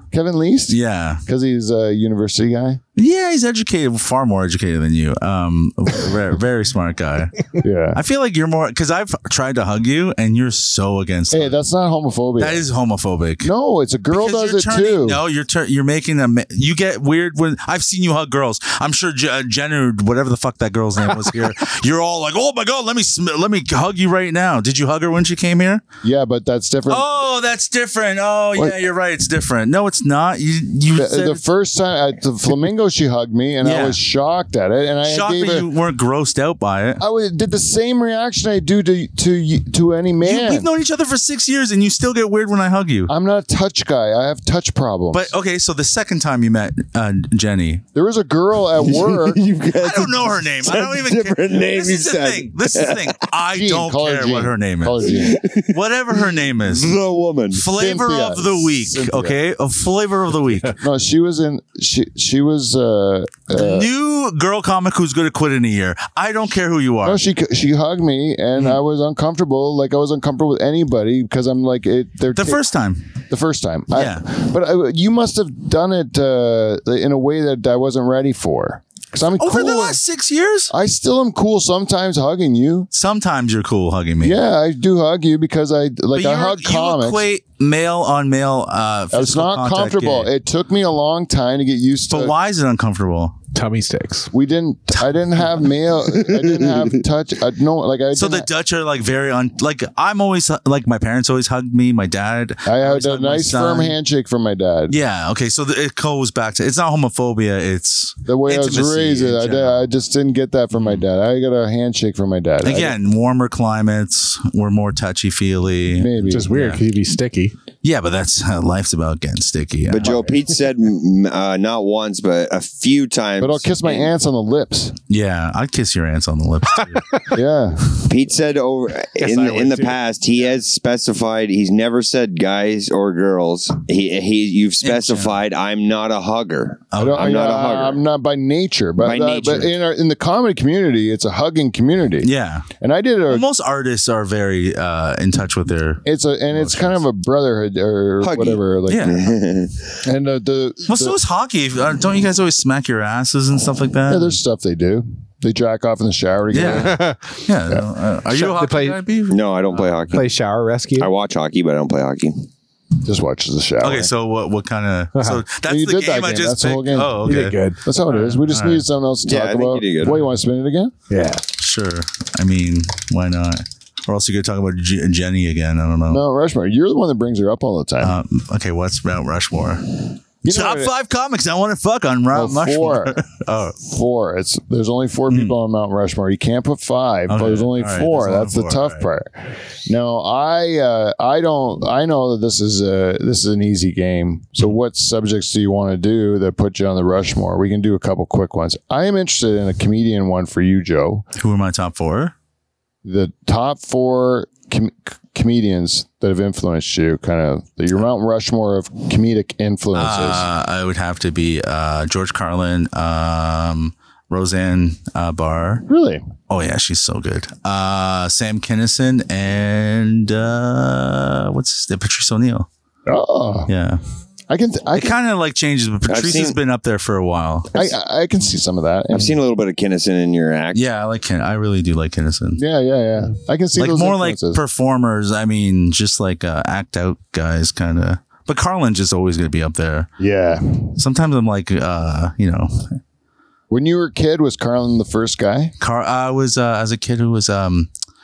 Kevin least? Yeah, Because he's a university guy? yeah, he's educated, far more educated than you. Um, very, very smart guy. Yeah. I feel like you're more because I've tried to hug you and you're so against. hey, hugs. that's not homophobia. that is homophobic. no, it's a girl Because does it you're turning- too. No, you're tur- you're making them. You get weird when I've seen you hug girls. I'm sure J- uh, Jenner, whatever the fuck that girl's name was here. you're all like, oh my god, let me sm- let me hug you right now. Did you hug her when she came here? Yeah, but that's different. Oh, that's different. Oh yeah, What? you're right. It's different. No, it's not. You you The, said the first time at the flamingo, she hugged me, and I Yeah. was shocked at it. And I shocked gave that her, you weren't grossed out by it. I was, did the same reaction I do to to you- to any You, man. we've known each other for six years, and you still get weird when I hug you. I'm not a touch guy. I have touch problems. But okay, so the second time you met uh, Jenny, There was a girl at work. You've I got don't know her name. I don't even different care. name This you is the said. thing. This is the thing. I Jean, don't call her care what Jean. her name Call her is. Jean. Whatever her name is. the woman. Flavor Cynthia. of the week. Cynthia. Uh, Okay, a flavor of the week. No, she was in. She she was. Uh, uh, New girl comic who's going to quit in a year. I don't care who you are. no, she she hugged me, Mm-hmm. and I was uncomfortable. Like I was uncomfortable with anybody because I'm like it. They're the ta- first time. the first time. I- Yeah. but I, you must have done it uh, in a way that I wasn't ready for. Because I'm Over cool. the last six years. I still am cool sometimes hugging you. Sometimes you're cool hugging me. Yeah, I do hug you because I like But I you're- hug You comics. equate male on male. Uh, It's physical not contact comfortable. gay. It took me a long time to get used to. but why is it uncomfortable? tummy sticks. We didn't. I didn't have mail. I didn't have touch. I, no, like I. So the didn't- Dutch are like very un like I'm always like my parents always hugged me, my dad. I had always a hugged my nice son. firm handshake from my dad. Yeah, okay. So the, it goes back to it's not homophobia, it's The way I was Intimacy raised, in I, did, general. I just didn't get that from my dad. I got a handshake from my dad. I again warmer climates, we're more touchy didn't- feely. maybe. It's just weird. 'cause You'd be sticky. Yeah, but that's how life's about getting sticky. But Joe Pete said mm, uh, not once, but a few times. but I'll kiss my aunts on the lips. yeah, I'd kiss your aunts on the lips too. Yeah. Pete said over in I the, would in the too. past he has specified he's never said guys or girls. He he you've specified I'm not a hugger. I don't, I'm not a hugger. I'm not by nature, but By uh, nature. but in our, in the comedy community, it's a hugging community. yeah. And I did a. Well, most artists are very uh, in touch with their It's a and it's kind of a brotherhood or Huggy. whatever. Like yeah. and uh, the, Well, the- so is hockey. Uh, Don't you guys always smack your asses and stuff like that? yeah, there's stuff they do. They jack off in the shower together. yeah, yeah. Uh, are you a They hockey play- guy, Beef? no, I don't play hockey. Play shower rescue. I watch hockey, but I don't play hockey. Just watch the shower. Okay, so what what kind of so that's you the did that game I game. just That's the whole picked? game. You Oh, okay, did good. That's how it is. We just needed something else to Yeah, talk I think you about. did good. What you want to spin it again? Yeah. sure. I mean, why not? Or else you're gonna talk about J- Jenny again. I don't know. No, Rushmore. You're the one that brings her up all the time. Um, okay, what's Mount Rushmore? You know Top what it- five comics I want to fuck on Well, Mount Uh, Rushmore. four. Oh, Four. It's there's only four people on Mount Rushmore. You can't put five, but Okay. there's only All right. four. There's only That's the four. tough All part. No, I uh, I don't. I know that this is a this is an easy game. So, Hmm. what subjects do you want to do that put you on the Rushmore? We can do a couple quick ones. I am interested in a comedian one for you, Joe. who are my top four? The top four com- comedians that have influenced you, kind of your Mount Rushmore of comedic influences. Uh, I would have to be uh, George Carlin, um, Roseanne uh, Barr. really? Oh yeah, she's so good. Uh, Sam Kinison and uh, what's his, Patrice O'Neill. Oh, Yeah, I can. Th- I it can. kind of like changes, but Patrice has seen- been up there for a while. I, I can see some of that. I've seen a little bit of Kinnison in your act. Yeah, I like Kin- I really do like Kinison. Yeah, yeah, yeah. I can see like those more influences. like performers. I mean, just like uh, act out guys, kind of. But Carlin's just always going to be up there. yeah. Sometimes I'm like, uh, you know, When you were a kid, was Carlin the first guy? Car. I was uh, as a kid who was um,